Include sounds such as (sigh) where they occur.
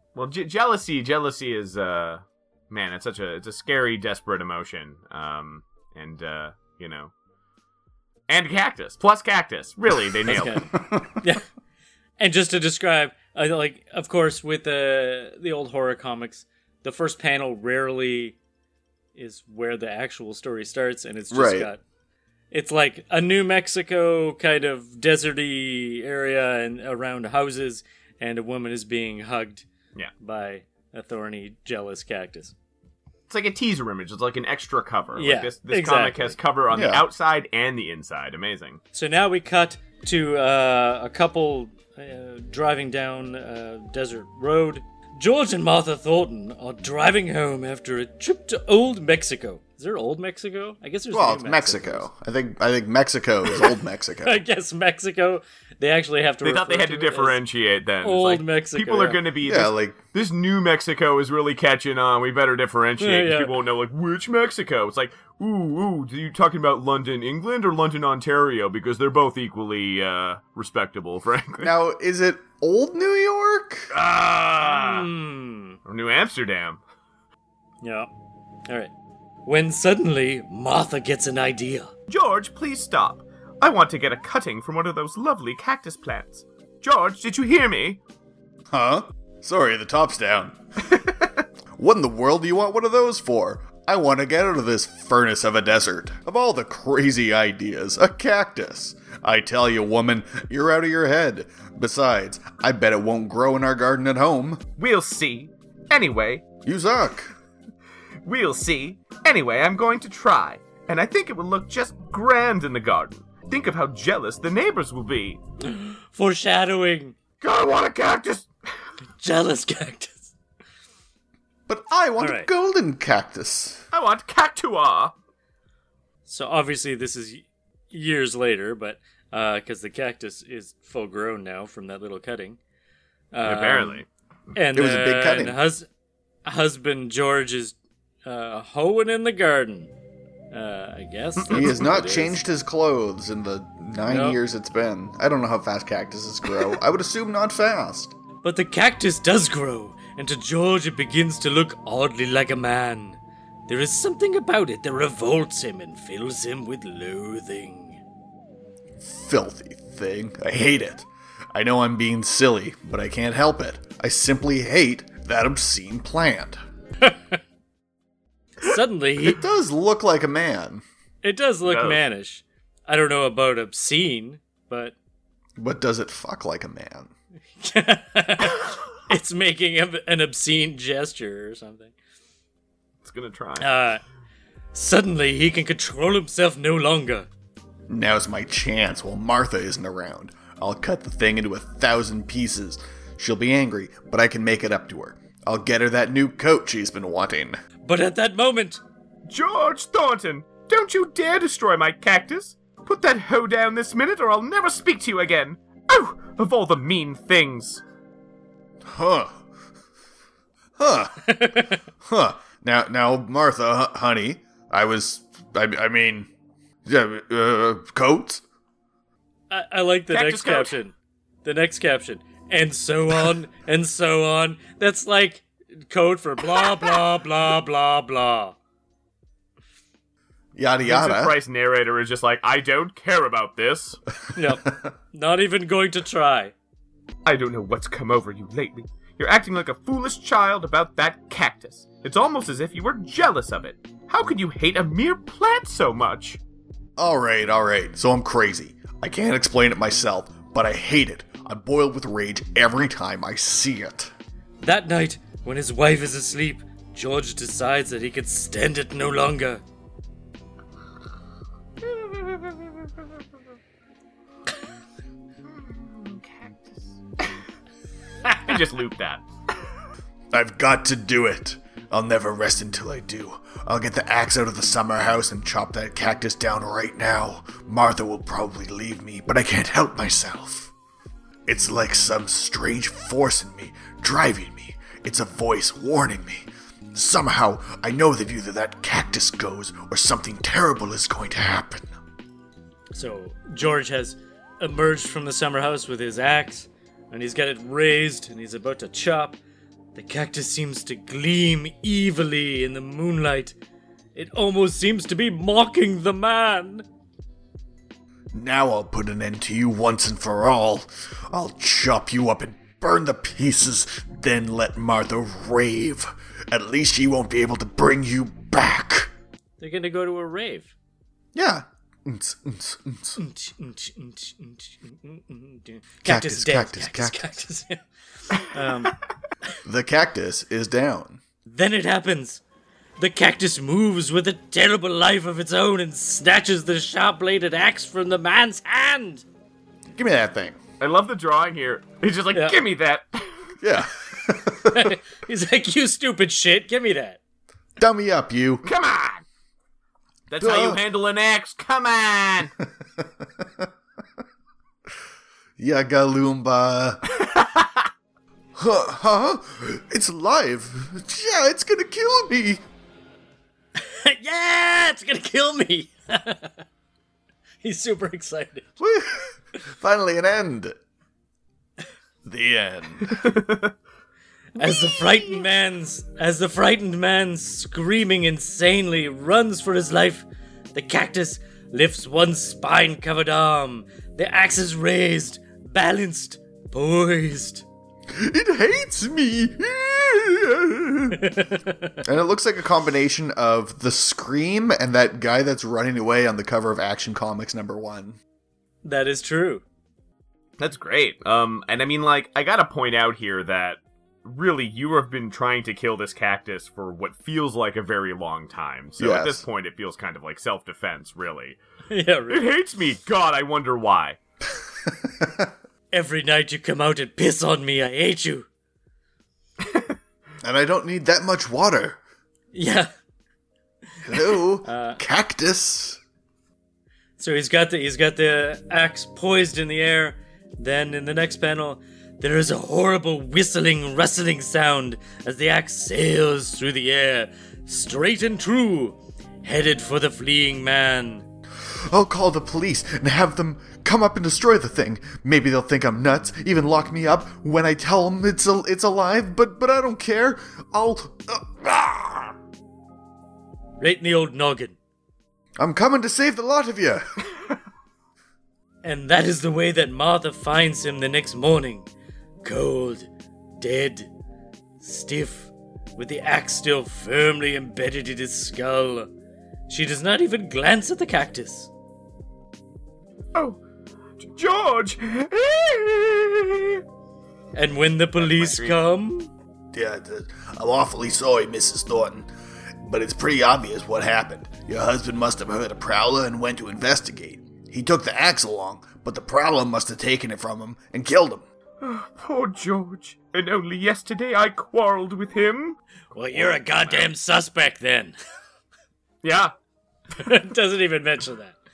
Well, je- jealousy, jealousy is uh, man, it's such a it's a scary, desperate emotion. Um, and uh, you know, and cactus plus cactus. Really, (laughs) they That's nailed it. good. yeah. And just to describe, uh, like, of course, with the the old horror comics, the first panel rarely is where the actual story starts, and it's just Right. got. It's like a New Mexico kind of deserty area and around houses, and a woman is being hugged Yeah. by a thorny, jealous cactus. It's like a teaser image. It's like an extra cover. Yeah, like this this comic exactly. has cover on the Yeah. outside and the inside. Amazing. So now we cut to uh, a couple uh, driving down a desert road. George and Martha Thornton are driving home after a trip to Old Mexico. Is there Old Mexico? I guess there's Well, New it's Mexico. I think I think Mexico is old Mexico. (laughs) I guess Mexico. They actually have to. They thought they refer had to to it as- differentiate then. It's Old like, Mexico, People yeah. are going to be yeah, this, like this new Mexico is really catching on. We better differentiate. Yeah, 'cause yeah. People won't know like which Mexico. It's like ooh ooh. Are you talking about London, England, or London, Ontario? Because they're both equally uh, respectable, (laughs) frankly. now is it old New York? Ah, Hmm. or New Amsterdam. yeah. All right. When suddenly Martha gets an idea. George, please stop. I want to get a cutting from one of those lovely cactus plants. George, did you hear me? Huh? Sorry, the top's down. what in the world do you want one of those for? I want to get out of this furnace of a desert. Of all the crazy ideas, a cactus. I tell you, woman, you're out of your head. Besides, I bet it won't grow in our garden at home. We'll see. Anyway, You suck. We'll see. Anyway, I'm going to try, and I think it will look just grand in the garden. Think of how jealous the neighbors will be. Foreshadowing. God, I want a cactus! Jealous cactus. But I want All right. a golden cactus. I want cactua! So obviously this is y- years later, but because the cactus is full grown now from that little cutting. Um, and It was a big uh, cutting. and hus- husband George is uh, hoeing in the garden. Uh, I guess He that's has what not it is. changed his clothes in the nine Nope. years it's been. I don't know how fast cactuses grow. I would assume not fast. But the cactus does grow, and to George it begins to look oddly like a man. There is something about it that revolts him and fills him with loathing. filthy thing. I hate it. I know I'm being silly, but I can't help it. I simply hate that obscene plant. Suddenly, he- It does look like a man, it does look Does. mannish. I don't know about obscene, but (laughs) but does it fuck like a man? it's making a- an obscene gesture or something. It's gonna try. Uh, suddenly, he can control himself no longer. Now's my chance while Martha isn't around. I'll cut the thing into a thousand pieces. She'll be angry, but I can make it up to her. I'll get her that new coat she's been wanting. But at that moment, George Thornton, don't you dare destroy my cactus! Put that hoe down this minute, or I'll never speak to you again! Oh, of all the mean things! Huh. Huh. huh. Now, now, Martha, hu- honey, I was, I, I mean, yeah, uh, coats? I, I like the Cactus next coat. caption. The next caption. And so (laughs) on, and so on. That's like code for blah, blah, blah, blah, blah. Yada Vincent yada. Price narrator is just like, I don't care about this. (laughs) No, not even going to try. I don't know what's come over you lately. You're acting like a foolish child about that cactus. It's almost as if you were jealous of it. How could you hate a mere plant so much? (laughs) All right, all right. So I'm crazy. I can't explain it myself, but I hate it. I boil with rage every time I see it. That night, when his wife is asleep, George decides that he can stand it no longer. And just loop that. I've got to do it. I'll never rest until I do. I'll get the axe out of the summer house and chop that cactus down right now. Martha will probably leave me, but I can't help myself. It's like some strange force in me, driving me. It's a voice warning me. Somehow, I know that either that cactus goes or something terrible is going to happen. So George has emerged from the summer house with his axe, and he's got it raised, and he's about to chop. The cactus seems to gleam evilly in the moonlight. It almost seems to be mocking the man. Now I'll put an end to you once and for all. I'll chop you up and burn the pieces, then let Martha rave. At least she won't be able to bring you back. They're gonna go to a rave. Yeah. Mm-ts, mm-ts, mm-ts. Cactus, Cactus, is dead. cactus, cactus. cactus. (laughs) um, The cactus is down. Then it happens. The cactus moves with a terrible life of its own and snatches the sharp bladed axe from the man's hand. Give me that thing. I love the drawing here. He's just like, Yeah. give me that. (laughs) (laughs) Yeah. He's like, You stupid shit, give me that. (laughs) Dummy up, you. Come on. That's how you Duh. handle an axe. Come on. Yagalumba. (laughs) huh? Huh? It's alive. Yeah, it's gonna kill me. (laughs) yeah, it's gonna kill me. (laughs) He's super excited. Woo. Finally, an end. The end. As the frightened man's as the frightened man screaming insanely runs for his life, the cactus lifts one spine covered arm. The axe is raised, balanced, poised. (laughs) It hates me. and it looks like a combination of the scream and that guy that's running away on the cover of Action Comics number one. That is true. (laughs) That's great. Um, and I mean, like, I gotta point out here that really you have been trying to kill this cactus for what feels like a very long time. So at Yes. this point, it feels kind of like self defense, really. yeah, It really. hates me. God, I wonder why. Every night you come out and piss on me. I hate you. (laughs) And I don't need that much water. Yeah. Hello, cactus. So he's got the he's got the axe poised in the air. Then in the next panel, there is a horrible whistling, rustling sound as the axe sails through the air, straight and true, headed for the fleeing man. I'll call the police and have them come up and destroy the thing. Maybe they'll think I'm nuts, even lock me up when I tell them it's a, it's alive. But but I don't care. I'll. uh, ah! Right in the old noggin. I'm coming to save the lot of you. And that is the way that Martha finds him the next morning. Cold, dead, stiff, with the axe still firmly embedded in his skull. She does not even glance at the cactus. Oh, G- George. (laughs) And when the police dream. come, Yeah, th- I'm awfully sorry, Mrs. Thornton, but it's pretty obvious what happened. Your husband must have heard a prowler and went to investigate. He took the axe along, but the prowler must have taken it from him and killed him. Poor George. And only yesterday I quarreled with him. well, you're a goddamn suspect then. Yeah. (laughs) Doesn't even mention that.